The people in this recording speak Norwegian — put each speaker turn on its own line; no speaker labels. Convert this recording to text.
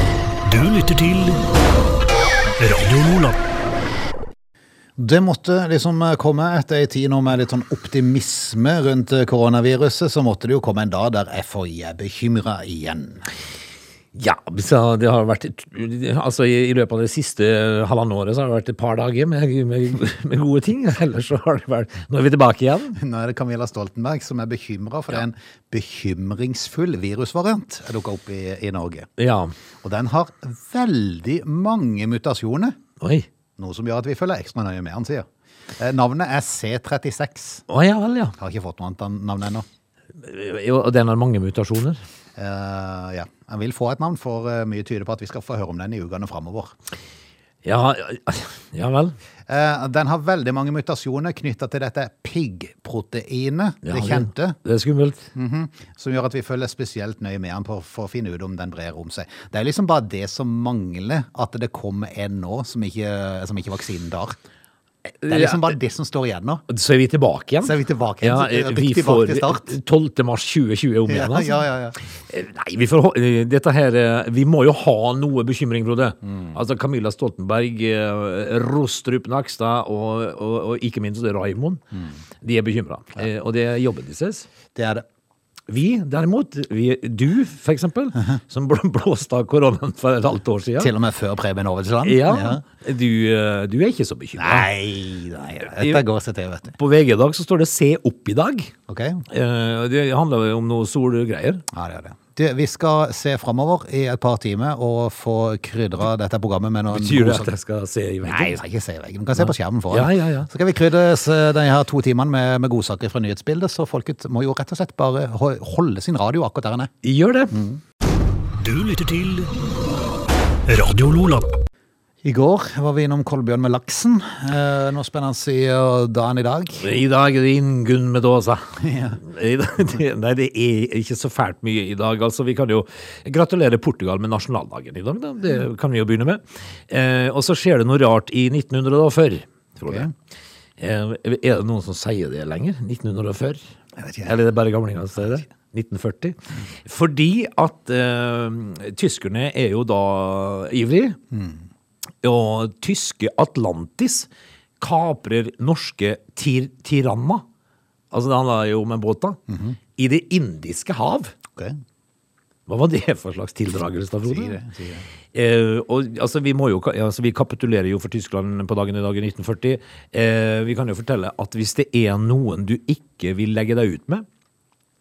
Du lytter til Radio Nordland.
Det måtte liksom komme etter ei tid nå med litt sånn optimisme rundt koronaviruset, så måtte det jo komme en dag der FHI er bekymra igjen.
Ja, så det har vært Altså, i, i løpet av det siste halvannet året så har det vært et par dager med, med, med gode ting. Ellers så har det vært Nå er vi tilbake igjen.
Nå er det Camilla Stoltenberg som er bekymra, for det er en bekymringsfull virusvariant som dukka opp i, i Norge.
Ja.
Og den har veldig mange mutasjoner,
Oi.
noe som gjør at vi følger ekstra nøye med, han sier. Eh, Navnet er C36.
Å ja vel, ja.
Har ikke fått noe annet navn ennå.
Jo, Og den har mange mutasjoner.
Eh, ja. Han vil få et navn, for eh, mye tyder på at vi skal få høre om den i ukene framover.
Ja, ja vel.
Eh, Den har veldig mange mutasjoner knytta til dette piggproteinet,
Ja,
det kjente,
Det er skummelt.
som gjør at vi følger spesielt nøye med den på- for å finne ut om den brer om seg. Det er liksom bare det som mangler, at det kommer en nå som ikke, som ikke vaksinen tar. Det er liksom bare det som står igjen nå.
Så er vi tilbake igjen.
Så er vi tilbake igjen, så
Ja,
det er
vi
riktig tilbake til
får
start.
12. mars 2020 om igjen,
Ja,
altså.
ja, ja, ja.
Eh, Nei, vi, får, hå- eh, dette her, eh, vi må jo ha noe bekymring, Frode.
Mm.
Altså Camilla Stoltenberg, eh, Rostrup Nakstad og, og, og ikke minst Raimond.
Mm.
De er bekymra, eh, og det er jobben deres.
Det er det.
Vi derimot, vi, du for eksempel, som blå- blåste av koronaen for et halvt år siden.
Uh-huh. Til og med før Preben Aavitsland.
Ja, du, eh, du er ikke så bekymra.
Nei, nei, dette går seg til, vet du.
På VG i dag så står det 'se opp i dag'.
Ok?
Eh, og Det handler jo om noe solgreier.
Ja, det er det. Du, vi skal se framover i et par timer og få krydra dette programmet med noen
Betyr det
gode
at jeg skal se i veggen?
Nei, jeg skal ikke se i veggen. Du kan se på skjermen foran.
Ja, ja, ja.
Så skal vi krydre s- de her to timene med, med godsaker fra nyhetsbildet, så folket må jo rett og slett bare ho- holde sin radio akkurat der den er.
Gjør det.
Mm.
Du lytter til Radio Nordland.
I går var vi innom Kolbjørn med laksen. Eh, noe spennende i eh, dagen i dag.
I dag er det Ingunn Medoza.
Ja.
I dag- det- Nei, det er ikke så fælt mye i dag. Altså, vi kan jo gratulere Portugal med nasjonaldagen i dag. Da. Det kan vi jo begynne med. Eh, og så skjer det noe rart i 1900 og før. Tror jeg. Eh, er det noen som sier det lenger? 1900 og før?
Jeg vet ikke.
Eller er det bare gamlingene som sier det? 1940. Fordi at eh, tyskerne er jo da ivrige.
Mm.
Og tyske Atlantis kaprer norske tir tiranna. Altså det handler jo om en båt, da.
Mhm.
I Det indiske hav.
Ok.
Hva var det for slags tildragelse, da, Frode?
Si det, si det.
Eh, og, altså, vi, må jo, ka- altså, vi kapitulerer jo for Tyskland på dagen i dag i 1940. Eh, vi kan jo fortelle at hvis det er noen du ikke vil legge deg ut med,